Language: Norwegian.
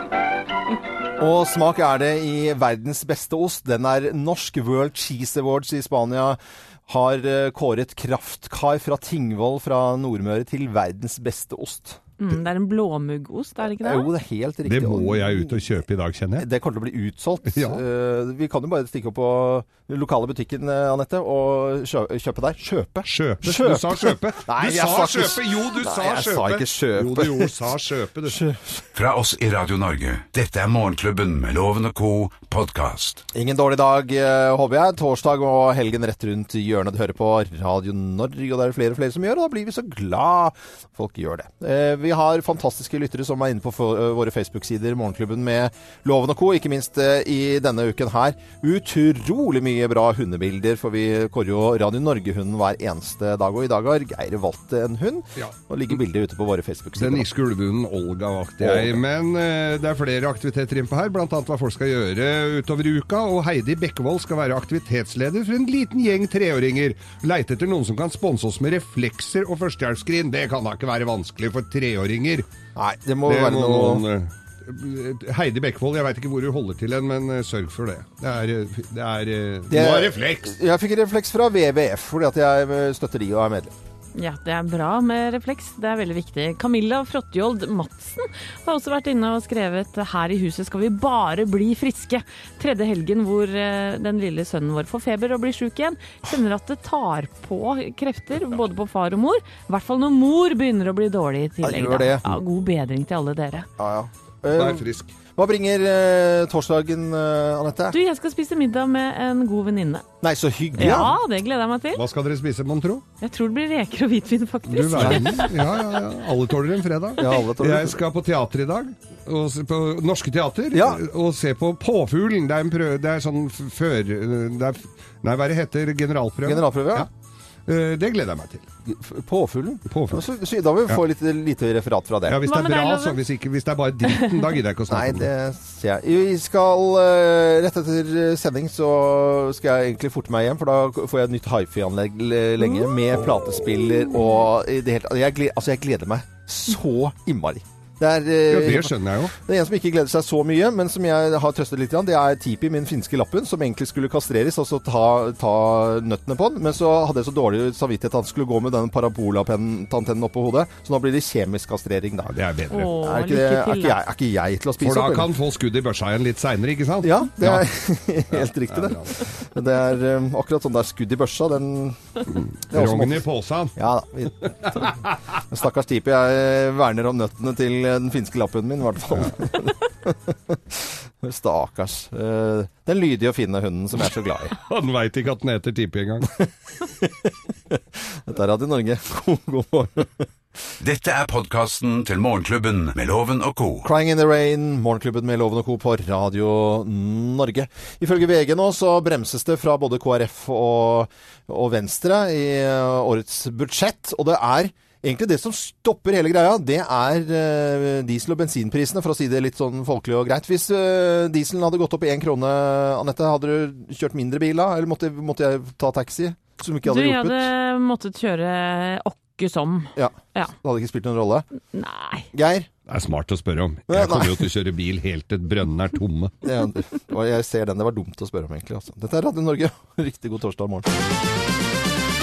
Og smak er det i verdens beste ost. Den er norsk World Cheese Awards i Spania. Har eh, kåret Kraftkar fra Tingvoll fra Nordmøre til verdens beste ost. Mm, det er en blåmuggost, er det ikke det? Jo, det er helt riktig. Det må jeg ut og kjøpe i dag, kjenner jeg. Det kommer til å bli utsolgt. Ja. Eh, Vi kan jo bare stikke opp på den lokale butikken, eh, Anette, og kjø- kjøpe der. Kjøpe. Kjøpe. Kjøpe. Du sa kjøpe. Nei, du jeg sa sa ikke- kjøpe! Jo, du Nei, sa jeg sa kjøpe! ikke kjøpe. Jo, du jo, sa kjøpe, du. Fra oss i Radio Norge, dette er Morgenklubben med Loven og Co. podkast. Ingen dårlig dag, eh, håper jeg. Torsdag og helgen rett rundt i hjørnet. Du hører på Radio Norge, og det er det flere og flere som gjør, og da blir vi så glad folk gjør det. Eh, Vi har fantastiske lyttere som er inne på for- eh, våre Facebook-sider, Morgenklubben med Loven og Co., ikke minst eh, i denne uken her. Utrolig mye bra hundebilder, for vi kårer jo Radio Norge-hunden hver eneste dag, og i dag har Geir valgt en hund. Ja. Og ligger bildet ute på våre Facebook-sider. Den irske ulvehunden Olga valgte jeg. Men eh, det er flere aktiviteter innpå her, bl.a. hva folk skal gjøre utover uka. Og Heidi Bekkevold skal være aktivitetsleder for en liten gjeng treåringer. Leite etter noen som kan sponse oss med reflekser og førstehjelpsskrin. Det kan da ikke være vanskelig for treåringer. Nei, det må være noe- noen, eh, Heidi Bekkevold, jeg veit ikke hvor hun holder til hen, men eh, sørg for det. Det er, eh, det er, eh, Det- Nå er refleks! Jeg fikk refleks fra WWF, fordi at jeg eh, støtter de og er medlem. Ja, det er bra med refleks. Det er veldig viktig. Camilla Frottjold Madsen har også vært inne og skrevet her i huset skal vi bare bli friske. Tredje helgen hvor eh, den lille sønnen vår får feber og blir sjuk igjen. Kjenner at det tar på krefter, både på far og mor. I hvert fall når mor begynner å bli dårlig i tillegg. gjør da. det. Ja, god bedring til alle dere. Ja, ja. Vær Eh, frisk. Hva bringer eh, torsdagen, eh, Anette? Du, jeg skal spise middag med en god venninne. Nei, så hyggelig. Ja, det gleder jeg meg til. Hva skal dere spise, mon tro? Jeg tror det blir reker og hvitvin, faktisk. Du verden. Ja, ja, ja. Alle tåler en fredag. Ja, alle tåler en Jeg skal på teater i dag. Og se på Norske Teater. Og se på Påfuglen. Det er, en prøve, det er sånn f- før... Det er, f- nei, hva er det heter? Generalprøve? Generalprøve, ja. Eh, Det gleder jeg meg til. Påfuglen? Så, så da vil vi få litt lite referat fra det. Ja, hvis det er bra, så. Hvis, ikke, hvis det er bare dritten, da gidder jeg ikke å snakke Nei, det ser jeg. Vi skal eh, Rett etter sending så skal jeg egentlig forte meg hjem, for da får jeg et nytt hifi-anlegg l- Mm. lenge med platespiller og i det hele tatt. Jeg gled- Altså, jeg gleder meg så innmari. Det er, Ja, eh, det skjønner jeg jo. det er en som ikke gleder seg så mye, men som jeg har trøstet litt. grann. Det er Tipi, min finske lappen, som egentlig skulle kastreres, og så ta, ta nøttene på den. Men så hadde jeg så dårlig samvittighet at han skulle gå med den parabolatantennen oppå hodet, så nå blir det kjemisk kastrering, da. Det er bedre. Åh, er, ikke det, lykke er, til, ikke da. jeg, er ikke jeg til å spise For da opp? eller? kan få skudd i børsa igjen litt seinere, ikke sant? Ja, det Ja. er helt riktig, det. Det er um, akkurat sånn det er skudd i børsa. Den det er også Rogn i måten- posen. Ja da. vi- Stakkars type. Jeg eh, verner om nøttene til eh, den finske lappen min, i hvert fall. Stakkars. Eh, Den lydige og fine hunden som jeg er så glad i. Han veit ikke at den heter Tippi engang. Dette er Radio Norge. God god morgen. Dette er podkasten til Morgenklubben med Loven og co. Crying in the Rain, Morgenklubben med Loven og Co. på Radio Norge. Ifølge VG nå så bremses det fra både KrF og, og Venstre i eh, årets budsjett, og det er Egentlig det som stopper hele greia, det er eh, diesel- og bensinprisene, for å si det litt sånn folkelig og greit. Hvis eh, dieselen hadde gått opp i én krone, Anette, hadde du kjørt mindre bil da? Eller måtte, måtte jeg ta taxi? Som ikke Du, hadde jeg hjulpet? hadde måttet kjøre åkke som. Ja. Ja. Det hadde ikke spilt noen rolle? Nei. Geir? Det er smart å spørre om. Jeg kommer jo til å kjøre bil helt til brønnene er tomme. Ja, det- og jeg ser den. Det var dumt å spørre om, egentlig. Altså. Dette er Radio Norge. Riktig god torsdag morgen.